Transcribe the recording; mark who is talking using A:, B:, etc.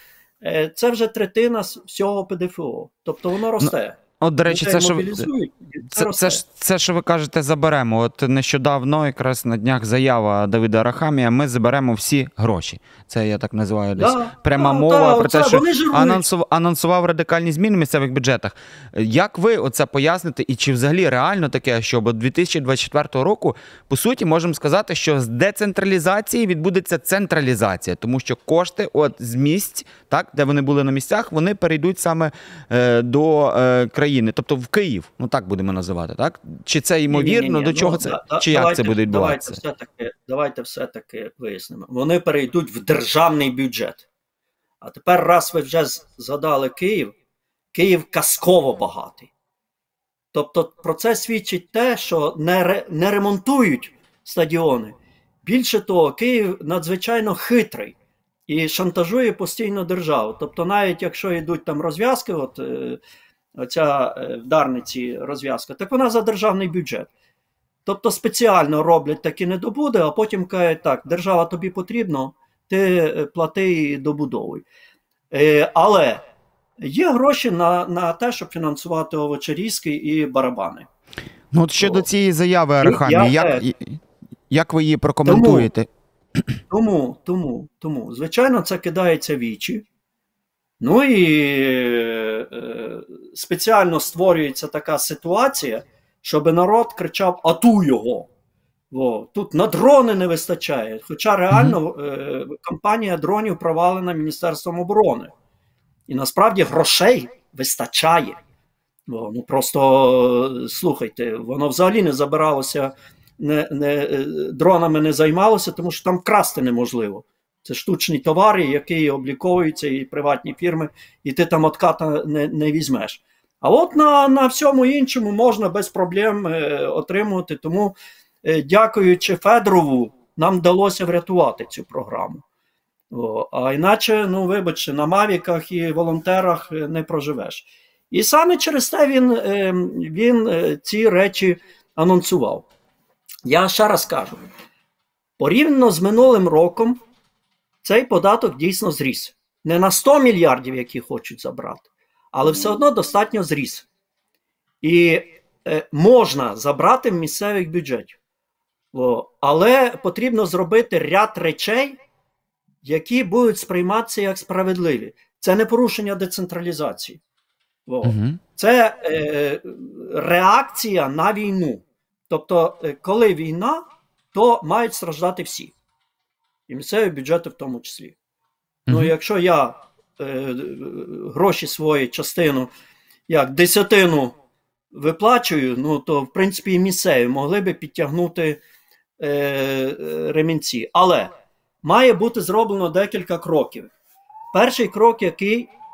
A: е, це вже третина всього ПДФО. Тобто воно росте.
B: От, до речі, це що.
A: це,
B: Це, це, що ви кажете, заберемо. От нещодавно, якраз на днях заява Давида Рахамія, ми заберемо всі гроші. Це я так називаю десь
A: Да,
B: пряма
A: да,
B: мова
A: да,
B: про те, що анонсував, анонсував радикальні зміни в місцевих бюджетах. Як ви оце поясните, і чи взагалі реально таке, що до 2024 року, по суті, можемо сказати, що з децентралізації відбудеться централізація, тому що кошти от з місць, так, де вони були на місцях, вони перейдуть саме е, до е, країни, тобто в Київ. Ну так будемо називати, так? Чи це ймовірно?
A: Ні-ні-ні,
B: До чого
A: ну,
B: це?
A: да-
B: чи як це буде відбуватися?
A: Давайте все-таки, давайте все-таки вияснимо. Вони перейдуть в державний бюджет. А тепер, раз ви вже згадали Київ, Київ казково багатий. Тобто про це свідчить те, що не, ре, не ремонтують стадіони. Більше того, Київ надзвичайно хитрий і шантажує постійно державу. Тобто, навіть якщо йдуть там розв'язки, от е, оця е, в Дарниці розв'язка, так вона за державний бюджет. Тобто спеціально роблять такі недобуди, а потім кажуть, так, держава тобі потрібно, ти е, плати і добудовуй. Е, але є гроші на, на те, щоб фінансувати овочерізки і барабани.
B: Ну, от щодо цієї заяви
A: Я-
B: як,
A: е,
B: як ви її прокоментуєте?
A: Тому, тому, тому, звичайно, це кидається вічі. Ну і е, спеціально створюється така ситуація, щоб народ кричав: Ату його! Во. Тут на дрони не вистачає. Хоча реально е, компанія дронів провалена Міністерством оборони. І насправді грошей вистачає. Во. Ну Просто е, слухайте, воно взагалі не забиралося, не, не, е, дронами не займалося, тому що там красти неможливо. Це штучні товари, які обліковуються і приватні фірми, і ти там отката не, не візьмеш. А от на на всьому іншому можна без проблем е, отримувати. Тому, е, дякуючи Федорову, нам вдалося врятувати цю програму. О, а іначе, ну вибачте, на Мавіках і волонтерах е, не проживеш. І саме через те він, е, він е, ці речі анонсував. Я ще раз кажу: порівняно з минулим роком, цей податок дійсно зріс. Не на 100 мільярдів, які хочуть забрати, але все одно достатньо зріс. І е, можна забрати в місцевих бюджетів. О, але потрібно зробити ряд речей, які будуть сприйматися як справедливі. Це не порушення децентралізації. О,
B: Угу.
A: Це е, реакція на війну. Тобто, е, коли війна, то мають страждати всі. І місцеві бюджети в тому числі. Ну, якщо я е, гроші свої частину, як десятину виплачую, ну то в принципі і місцеві могли би підтягнути е, ремінці. Але має бути зроблено декілька кроків. Перший крок, який